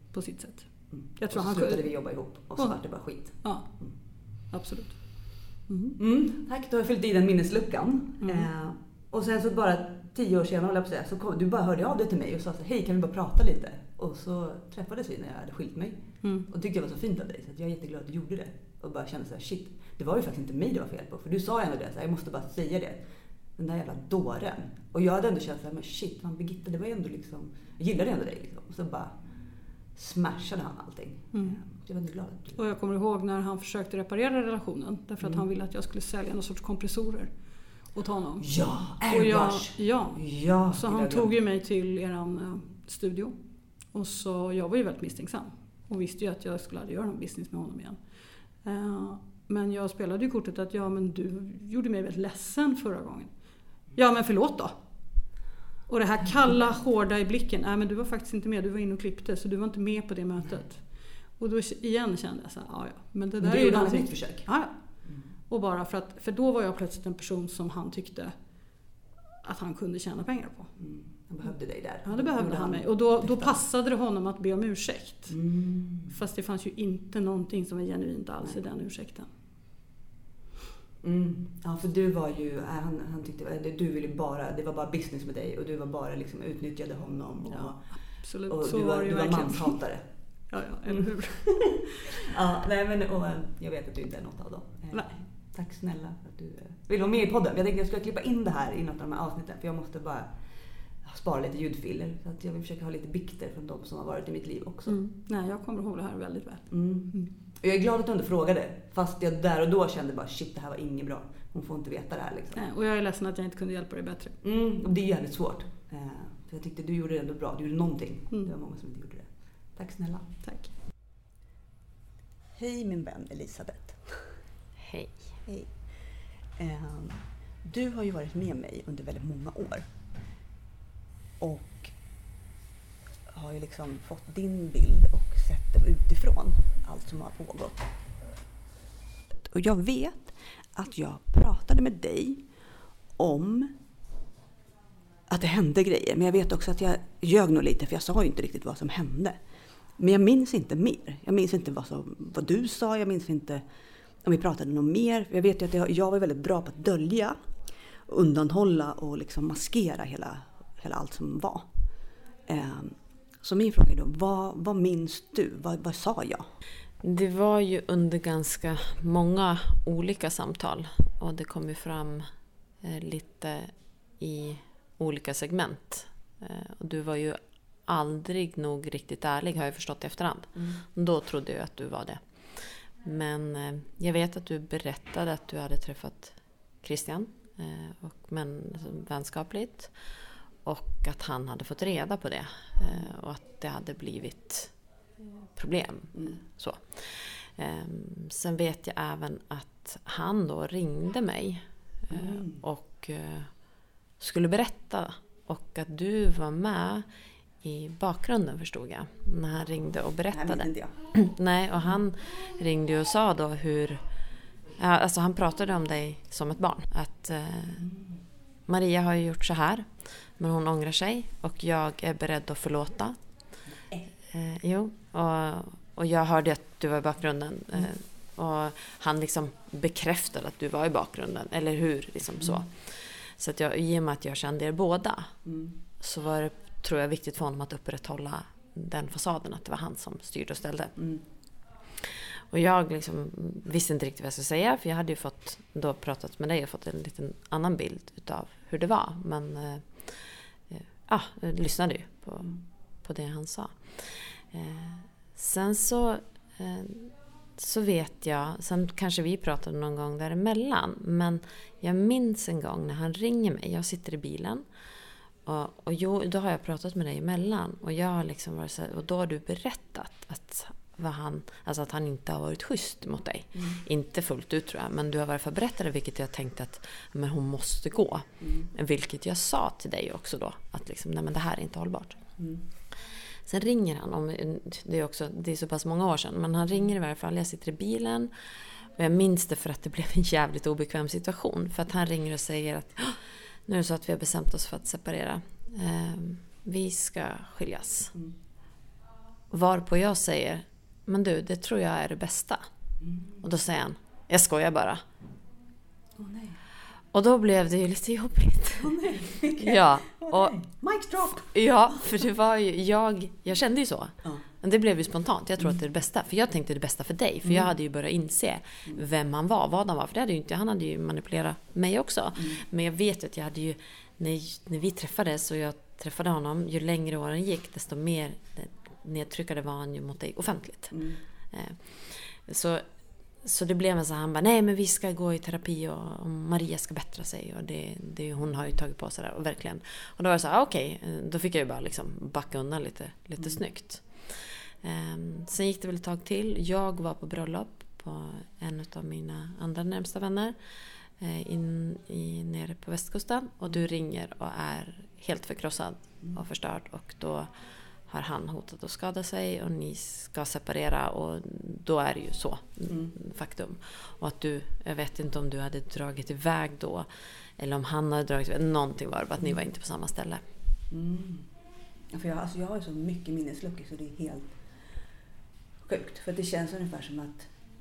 på sitt sätt. Mm. Jag tror och så han slutade vi jobba ihop och så Ja. var det bara skit. Ja, Mm. absolut. Mm. Mm, tack, då har jag fyllt i den minnesluckan. Mm. Eh, och sen så bara tio år senare, jag säga, så kom, du bara hörde av dig till mig och sa så hej kan vi bara prata lite? Och så träffades vi när jag hade skilt mig. Mm. Och det tyckte jag var så fint av dig, så jag är jätteglad att du gjorde det. Och bara kände så här, shit, det var ju faktiskt inte mig det var fel på. För du sa ju ändå det, så här, jag måste bara säga det. Den där jävla dåren. Och jag hade ändå känt så här, men shit, man Birgitta, det var ju ändå liksom, jag gillade ändå dig liksom. Och så bara smashade han allting. Mm. Jag var ändå glad. Och jag kommer ihåg när han försökte reparera relationen därför att Mm. han ville att jag skulle sälja någon sorts kompressorer. åt honom. Ja, airbrush! ja, Ja, så han tog ju mig till eran eh, studio. Och så, jag var ju väldigt misstänksam. Och visste ju att jag skulle aldrig göra någon business med honom igen. Eh, men jag spelade ju kortet att ja men du gjorde mig väldigt ledsen förra gången. Ja men förlåt då. Och det här kalla, hårda i blicken. Nej men du var faktiskt inte med, du var inne och klippte så du var inte med på det mötet. Och då igen kände jag så här, ja ja. Men det där Men är du ju någonting. nytt försök? Ja, ja. Och bara för att, för då var jag plötsligt en person som han tyckte att han kunde tjäna pengar på. Mm. Han behövde dig där. Ja, det behövde han mig. Och då, då passade det honom att be om ursäkt. Mm. Fast det fanns ju inte någonting som var genuint alls i den ursäkten. Mm. Ja, för du var ju, äh, han, han tyckte, eller du ville bara, det var bara business med dig och du var bara liksom utnyttjade honom. Och, Ja, Absolut, och så du var var, du var manshatare. Ja, ja, eller hur? Ja, nej men och, eh, jag vet att du inte är något av dem. Nej. Tack snälla för att du vill vara med i podden. Jag tänkte jag skulle klippa in det här i något av de här avsnitten för jag måste bara spara lite ljudfiler. Så att jag vill försöka ha lite bikter från de som har varit i mitt liv också. Mm. Nej, jag kommer ihåg det här väldigt väl. Mm. Och jag är glad att du inte frågade. Fast jag där och då kände bara shit det här var inget bra. Hon får inte veta det här liksom. Nej, och jag är ledsen att jag inte kunde hjälpa dig bättre. Mm, och det är jävligt svårt. Eh, för jag tyckte du gjorde det ändå bra. Du gjorde någonting. Mm. Det var många som inte gjorde det. Tack snälla. Tack. Hej min vän Elisabeth. Hej. Hej. Ehm, Du har ju varit med mig under väldigt många år. Och har ju liksom fått din bild och sett det utifrån. Allt som har pågått. Och jag vet att jag pratade med dig om att det hände grejer. Men jag vet också att jag ljög nog lite för jag sa ju inte riktigt vad som hände. Men jag minns inte mer. Jag minns inte vad, som, vad du sa. Jag minns inte om vi pratade något mer. Jag vet ju att jag, jag var väldigt bra på att dölja, undanhålla och liksom maskera hela, hela allt som var. Ehm, så min fråga är då, vad, vad minns du? Vad, vad sa jag? Det var ju under ganska många olika samtal och det kom ju fram eh, lite i olika segment. Eh, och du var ju aldrig nog riktigt ärlig har jag förstått i efterhand. Då trodde jag att du var det. Men eh, jag vet att du berättade att du hade träffat Christian, och, men alltså, vänskapligt. Och att han hade fått reda på det. Eh, och att det hade blivit problem. Så. Ehm, sen vet jag även att han då ringde mig eh, och eh, skulle berätta. Och att du var med i bakgrunden förstod jag. När han ringde och berättade. jag. Nej, och han ringde ju och sa då hur... Ja, alltså han pratade om dig som ett barn. Att eh, Maria har ju gjort så här, men hon ångrar sig och jag är beredd att förlåta. Eh, jo, och, och jag hörde att du var i bakgrunden. Eh, och han liksom bekräftade att du var i bakgrunden, eller hur? Liksom så. Så att jag, i och med att jag kände er båda Mm. så var det, tror jag, viktigt för honom att upprätthålla den fasaden, att det var han som styrde och ställde. Mm. Och jag liksom visste inte riktigt vad jag skulle säga för jag hade ju fått då pratat med dig och fått en liten annan bild utav hur det var. Men eh, ja, jag lyssnade ju på, på det han sa. Eh, sen så, eh, så vet jag, sen kanske vi pratade någon gång däremellan. Men jag minns en gång när han ringer mig, jag sitter i bilen. Och, och jo, då har jag pratat med dig emellan. Och, jag har liksom varit så här, och då har du berättat att, vad han, alltså att han inte har varit schysst mot dig. Inte fullt ut tror jag, men du har varit för berättade vilket jag tänkte att men hon måste gå. Vilket jag sa till dig också då, att liksom, nej men det här är inte hållbart. Sen ringer han, om, det, är också, det är så pass många år sedan, men han ringer i varje fall. Jag sitter i bilen och jag minns det för att det blev en jävligt obekväm situation. För att han ringer och säger att "Ah, nu är det så att vi har bestämt oss för att separera. Ehm, vi ska skiljas. Varpå jag säger, men du, det tror jag är det bästa. Och då säger han, jag skojar bara. Åh nej. Och då blev det ju lite jobbigt. Åh nej. Ja, och, Mic drop! ja, för det var ju, jag, jag kände ju så. Ja. Men det blev ju spontant. Jag tror att det är det bästa. För jag tänkte det bästa för dig. För jag hade ju börjat inse vem han var, vad han var. För det hade ju inte, han hade ju manipulerat mig också. Men jag vet ju att jag hade ju, när, när vi träffades och jag träffade honom, ju längre åren gick desto mer nedtryckande var han ju mot dig offentligt. Mm. Eh, Så, så det blev en sån här, han bara, nej men vi ska gå i terapi och, och Maria ska bättra sig och det, det, hon har ju tagit på sig det och verkligen. Och då var jag så här, okej, okay. då fick jag ju bara liksom backa undan lite, lite mm. snyggt. Um, sen gick det väl ett tag till. Jag var på bröllop på en av mina andra närmsta vänner uh, in, i, nere på västkusten och du ringer och är helt förkrossad och förstörd och då har han hotat att skada sig och ni ska separera och då är det ju så. Mm. Faktum. Och att du, jag vet inte om du hade dragit iväg då eller om han hade dragit iväg. Någonting var det bara att ni var inte på samma ställe. Mm. För jag, alltså jag har så mycket minnesluckor så det är helt sjukt. För det känns ungefär som att